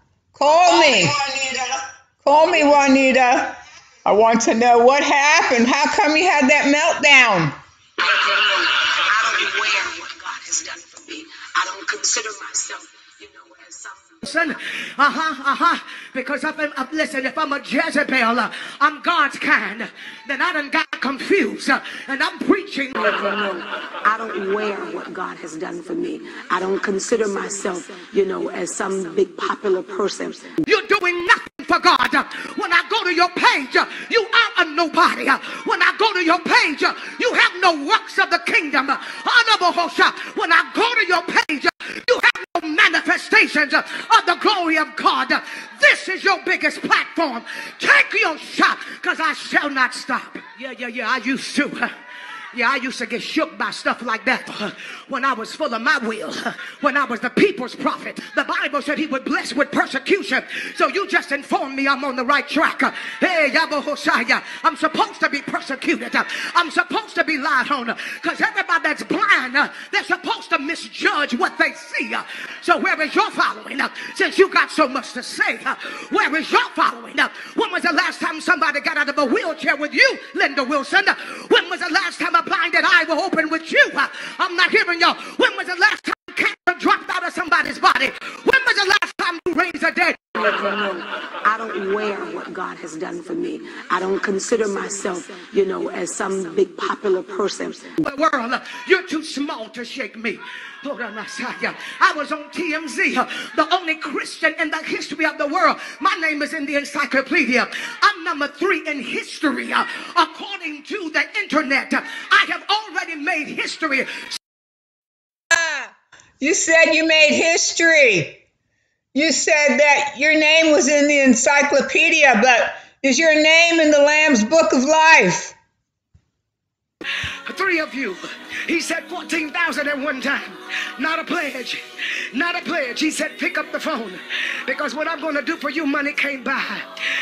me, Juanita. I want to know what happened. How come you had that meltdown? I don't wear what God has done for me. I don't consider myself, you know, as some Listen, uh huh, uh huh. Because if I'm, listen, if I'm a Jezebel, uh, I'm God's kind, then I done got confused, uh, and I'm preaching. let you know I don't wear what God has done for me. I don't consider myself, you know, as some big popular person. You're doing nothing for God. When I go to your page, you are a nobody. When I go to your page, you have no works of the kingdom. Honorable Hosha, When I go to your page, uh, you have no manifestations uh, of the glory of God. This is your biggest platform. Take your shot, because I shall not stop. Yeah, yeah, yeah, I used to. Yeah, I used to get shook by stuff like that when I was full of my will, when I was the people's prophet. The Bible said he would bless with persecution. So you just informed me I'm on the right track. Hey, Yabohosaya, I'm supposed to be persecuted. I'm supposed to be lied on because everybody that's blind, they're supposed to misjudge what they see. So where is your following? Since you got so much to say, where is your following? When was the last time somebody got out of a wheelchair with you, Linda Wilson? When was the last time a blinded eye will open with you? I'm not hearing y'all. When was the last time cancer dropped out of somebody's body? When was the last time you raised a dead? let you know I don't wear what God has done for me. I don't consider myself, you know, as some big popular person. the world. You're too small to shake me. Hold on, Messiah. I was on TMZ, the only Christian in the history of the world. My name is in the encyclopedia. I'm number three in history. According to the internet, I have already made history. Ah, you said you made history. You said that your name was in the encyclopedia, but is your name in the Lamb's Book of Life? Three of you. He said 14,000 at one time. Not a pledge. Not a pledge. He said, pick up the phone. Because what I'm going to do for you, money can't buy.